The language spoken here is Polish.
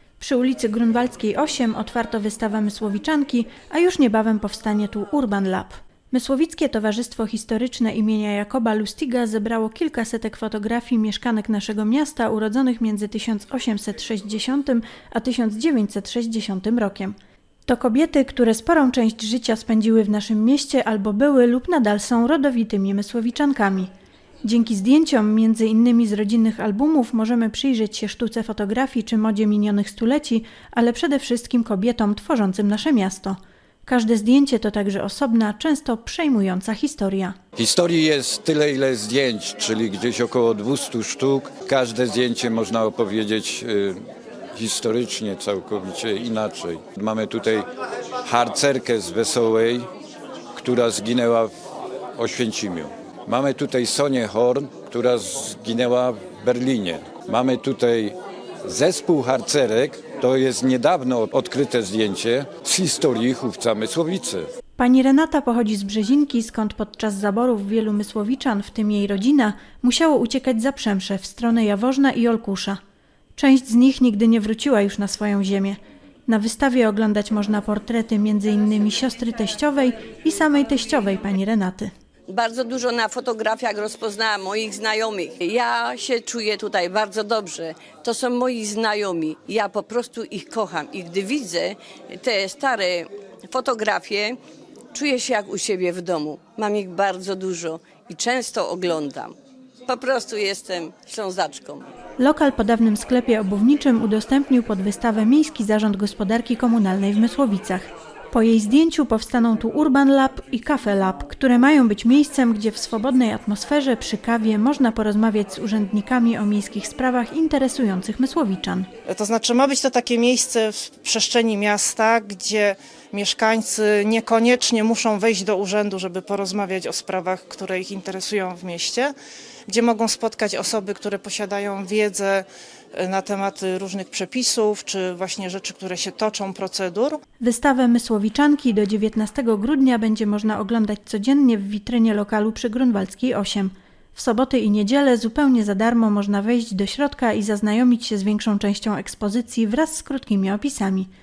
Przy ulicy Grunwaldzkiej 8 otwarto wystawę Mysłowiczanki, a już niebawem powstanie tu Urban Lab. Mysłowickie Towarzystwo Historyczne imienia Jakoba Lustiga zebrało kilkasetek fotografii mieszkanek naszego miasta urodzonych między 1860 a 1960 rokiem. To kobiety, które sporą część życia spędziły w naszym mieście albo były lub nadal są rodowitymi mysłowiczankami. Dzięki zdjęciom, między innymi z rodzinnych albumów, możemy przyjrzeć się sztuce fotografii czy modzie minionych stuleci, ale przede wszystkim kobietom tworzącym nasze miasto. Każde zdjęcie to także osobna, często przejmująca historia. Historii jest tyle, ile zdjęć, czyli gdzieś około 200 sztuk. Każde zdjęcie można opowiedzieć y, historycznie całkowicie inaczej. Mamy tutaj harcerkę z Wesołej, która zginęła w Oświęcimiu. Mamy tutaj Sonię Horn, która zginęła w Berlinie. Mamy tutaj zespół harcerek, to jest niedawno odkryte zdjęcie z historii chówca Mysłowicy. Pani Renata pochodzi z Brzezinki, skąd podczas zaborów wielu Mysłowiczan, w tym jej rodzina, musiało uciekać za Przemsze w stronę Jaworzna i Olkusza. Część z nich nigdy nie wróciła już na swoją ziemię. Na wystawie oglądać można portrety m.in. siostry teściowej i samej teściowej pani Renaty. Bardzo dużo na fotografiach rozpoznałam moich znajomych. Ja się czuję tutaj bardzo dobrze. To są moi znajomi. Ja po prostu ich kocham. I gdy widzę te stare fotografie, czuję się jak u siebie w domu. Mam ich bardzo dużo i często oglądam. Po prostu jestem ślązaczką. Lokal po dawnym sklepie obuwniczym udostępnił pod wystawę Miejski Zarząd Gospodarki Komunalnej w Mysłowicach. Po jej zdjęciu powstaną tu Urban Lab i Cafe Lab, które mają być miejscem, gdzie w swobodnej atmosferze przy kawie można porozmawiać z urzędnikami o miejskich sprawach interesujących Mysłowiczan. To znaczy ma być to takie miejsce w przestrzeni miasta, gdzie mieszkańcy niekoniecznie muszą wejść do urzędu, żeby porozmawiać o sprawach, które ich interesują w mieście, gdzie mogą spotkać osoby, które posiadają wiedzę e, na temat różnych przepisów, czy właśnie rzeczy, które się toczą, procedur. Wystawę Mysłowiczanki do 19 grudnia będzie można oglądać codziennie w witrynie lokalu przy Grunwaldzkiej 8. W soboty i niedzielę zupełnie za darmo można wejść do środka i zaznajomić się z większą częścią ekspozycji wraz z krótkimi opisami.